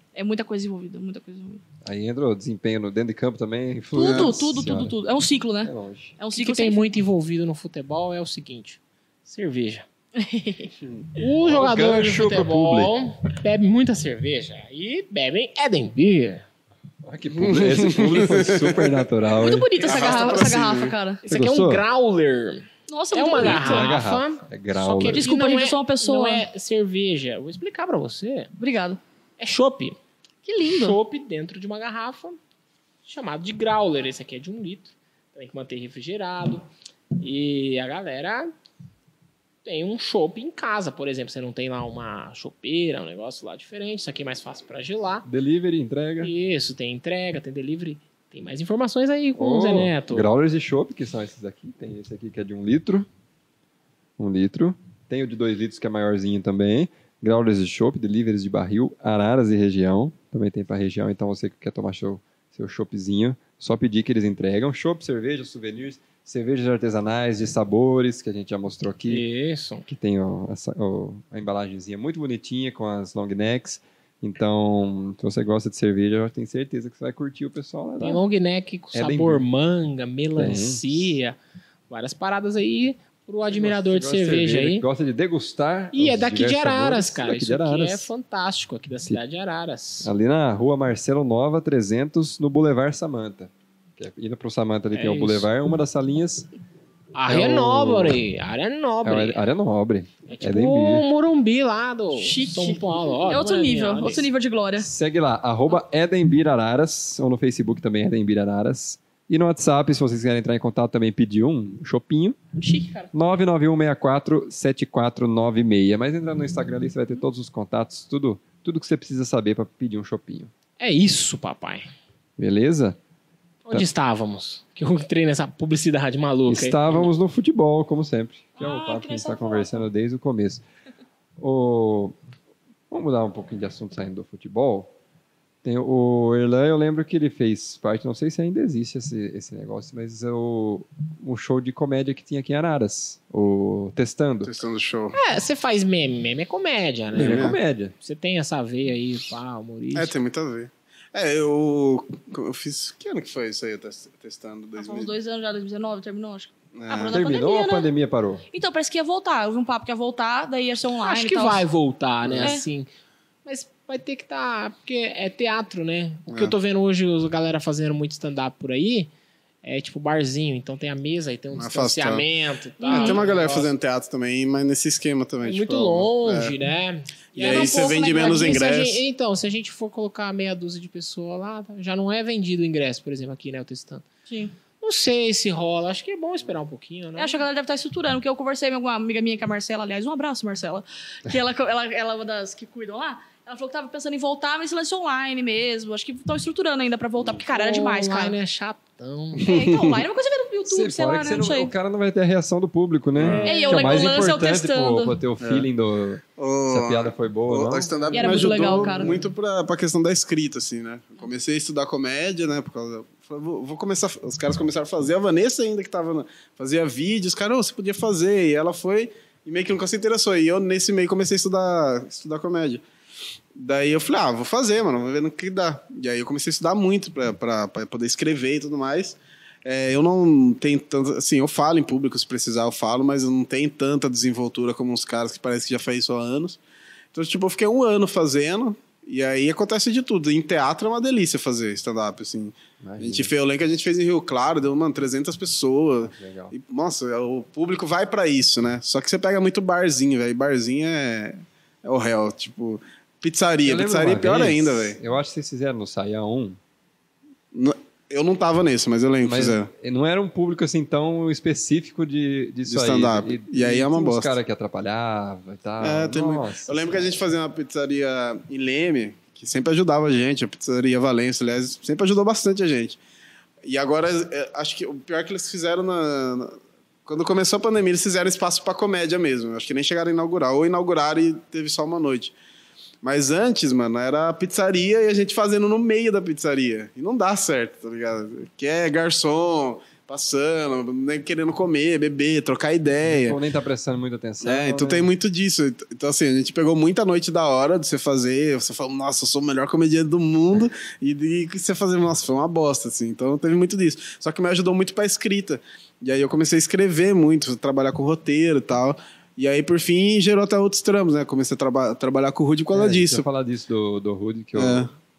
É muita coisa envolvida, muita coisa envolvida. Aí entra o desempenho no- dentro de campo também. Tudo, Nossa tudo, Senhora. tudo, tudo. É um ciclo, É né? longe. É um O que, ciclo tem sem muito envolvido no futebol é o seguinte: cerveja. o jogador de gancho pro futebol bebe muita cerveja e bebem Eden Beer. Ah, que público. Esse público foi super natural, Muito hein? bonita essa Arrasta garrafa, pra essa cima. garrafa, cara. Isso Você aqui é gostou? um growler. Nossa, É muito uma bonita. Não é garrafa. garrafa, é Só grau. que né? Desculpa, aqui não gente, eu sou uma pessoa. Não é cerveja. Vou explicar pra você. Obrigado. É chopp. Que lindo. Chopp dentro de uma garrafa, chamado de growler. Esse aqui é de um litro. Tem que manter refrigerado. E a galera tem um chopp em casa, por exemplo. Você não tem lá uma chopeira, um negócio lá diferente. Isso aqui é mais fácil pra gelar. Delivery, entrega. Isso, tem entrega, tem delivery. Tem mais informações aí com o Oh, Zé Neto. Growlers e Chopp, que são esses aqui. Tem esse aqui que é de um litro. Um litro. Tem o de dois litros, que é maiorzinho também. Growlers e Chopp, deliveries de barril, araras e região. Também tem pra região, então você que quer tomar show, seu choppzinho, só pedir que eles entregam. Chopp, cerveja, souvenirs, cervejas artesanais de sabores, que a gente já mostrou aqui. Isso. que tem ó, essa, ó, a embalagenzinha muito bonitinha com as long necks. Então, se você gosta de cerveja, eu tenho certeza que você vai curtir o pessoal lá. Tem da- long neck com tá. É bem sabor manga, melancia, várias paradas aí pro admirador de Você gosta cerveja, aí. que Gosta de degustar. E é os daqui de diversos Araras, sabores. cara. Daqui Isso de Araras. aqui é fantástico, aqui da cidade de Araras. Ali na rua Marcelo Nova 300, no Boulevard Samanta. Que é, indo pro Samanta ali, É que é o isso. Boulevard, uma das salinhas Área É o- nobre, área é nobre. a área nobre. É é tipo bem o bem. Morumbi lá do Chique. São Paulo. Ó, é outro maravilha, nível, olha outro isso. nível de glória. Segue lá, arroba Edenbir Araras, ou no Facebook também, Edenbir Araras. E no WhatsApp, se vocês quiserem entrar em contato também, pedir um chopinho. Chique, cara. 991647496. Mas entra no Instagram ali, você vai ter todos os contatos, tudo, tudo que você precisa saber para pedir um chopinho. É isso, papai. Beleza? Tá. Onde estávamos? Que eu entrei nessa publicidade maluca. aí. Estávamos no futebol, como sempre. Que é Ah, o papo que a gente criança está fala. conversando desde o começo. O... Vamos mudar um pouquinho de assunto saindo do futebol. Tem o Erlan, eu lembro que ele fez parte, não sei se ainda existe esse, esse negócio, mas é o, um show de comédia que tinha aqui em Araras, o Testando. Questão do show. É, você faz meme, meme é comédia, né? É comédia. Você tem essa veia aí, pá, humorista. É, tem muito a ver. É, eu, eu fiz. Que ano que foi isso aí? Eu tes- Tá testando Ah, Faz 2000. uns dois anos já, 2019, terminou, acho. Ah, por É. exemplo, Terminou ou a pandemia, né? pandemia parou? Então, parece que ia voltar. Eu vi um papo que ia voltar, daí ia ser online Acho e que tal. vai voltar, né? É. Assim. Mas vai ter que estar. porque é teatro, né? O que É. eu tô vendo hoje, a galera fazendo muito stand-up por aí, é tipo barzinho. Então tem a mesa aí tem um Afastado. distanciamento. e Uhum. tal, É, tem uma galera negócio. fazendo teatro também, mas nesse esquema também. É tipo, muito longe, né? E era aí um você pouco vende naquela menos disso, a ingresso. gente- então, se a gente for colocar meia dúzia de pessoa lá, já não é vendido o ingresso, por exemplo, aqui, né? Eu testando. Sim. Não sei se rola. Acho que é bom esperar um pouquinho, Eu né? acho que a galera deve estar estruturando, porque eu conversei com uma amiga minha, que é a Marcela, aliás, um abraço, Marcela, que ela, ela, ela é uma das que cuidam lá. Ela falou que tava pensando em voltar, mas esse lance online mesmo. Acho que estão estruturando ainda pra voltar, porque, cara, era demais, cara. Online é chatão. É, então, online é uma coisa que vê no YouTube, Sei, sei, fora lá, que né? você Não não- sei. o cara não vai ter a reação do público, né? É, e Que o o mais lance é o importante pro- testando. pra ter o feeling do, se a É. Ô, piada foi boa O, ou o não. stand-up E me era muito ajudou legal, cara. muito pra, pra questão da escrita, assim, né? Eu comecei a estudar comédia, né? Por causa. falei, Vou, vou começar. Os caras começaram a fazer. A Vanessa ainda que tava. na- Fazia vídeos, cara, "Ô, você podia fazer. E ela foi. E meio que nunca se interessou. E eu, nesse meio, comecei a estudar, estudar comédia. Daí eu falei, ah, vou fazer, mano, vou ver no que dá. E aí eu comecei a estudar muito pra, pra, pra poder escrever e tudo mais. É, eu não tenho tanto. Assim, eu falo em público se precisar, eu falo, mas eu não tenho tanta desenvoltura como uns caras que parece que já fez isso há anos. Então, tipo, eu fiquei um ano fazendo. E aí acontece de tudo. Em teatro é uma delícia fazer stand-up, assim. A gente fez, eu lembro que a gente fez em Rio Claro, deu, mano, 300 pessoas. Legal. E, nossa, é, o público vai pra isso, né? Só que você pega muito barzinho, velho. Barzinho é, é o réu. Tipo, pizzaria. Eu lembro Pizzaria é uma pior vez, ainda, velho. Eu acho que vocês fizeram no Saia 1, N- Eu não tava nesse, mas eu lembro que mas fizeram. não era um público assim tão específico de, disso De stand-up. aí. E aí é uma tinha bosta. Os caras que atrapalhavam e tal. É, tem muito- Nossa. Eu lembro que a gente fazia uma pizzaria em Leme, que sempre ajudava a gente, a pizzaria Valença, aliás, sempre ajudou bastante a gente. E agora, é, acho que o pior que eles fizeram na. na- Quando começou a pandemia, eles fizeram espaço pra comédia mesmo. Acho que nem chegaram a inaugurar. Ou inauguraram e teve só uma noite. Mas antes, mano, era a pizzaria e a gente fazendo no meio da pizzaria. E não dá certo, tá ligado? Que é garçom, passando, nem querendo comer, beber, trocar ideia. Ou nem tá prestando muita atenção. É, então né? tem muito disso. Então, assim, a gente pegou muita noite da hora de você fazer. Você fala, nossa, eu sou o melhor comediante do mundo. e de que você fazer, nossa, foi uma bosta, assim. Então teve muito disso. Só que me ajudou muito pra escrita. E aí eu comecei a escrever muito, trabalhar com roteiro e tal. E aí, por fim, gerou até outros tramos, né? Comecei a traba- trabalhar com o Rude por causa É, deixa disso. eu falar disso do, do Rudy, que É. o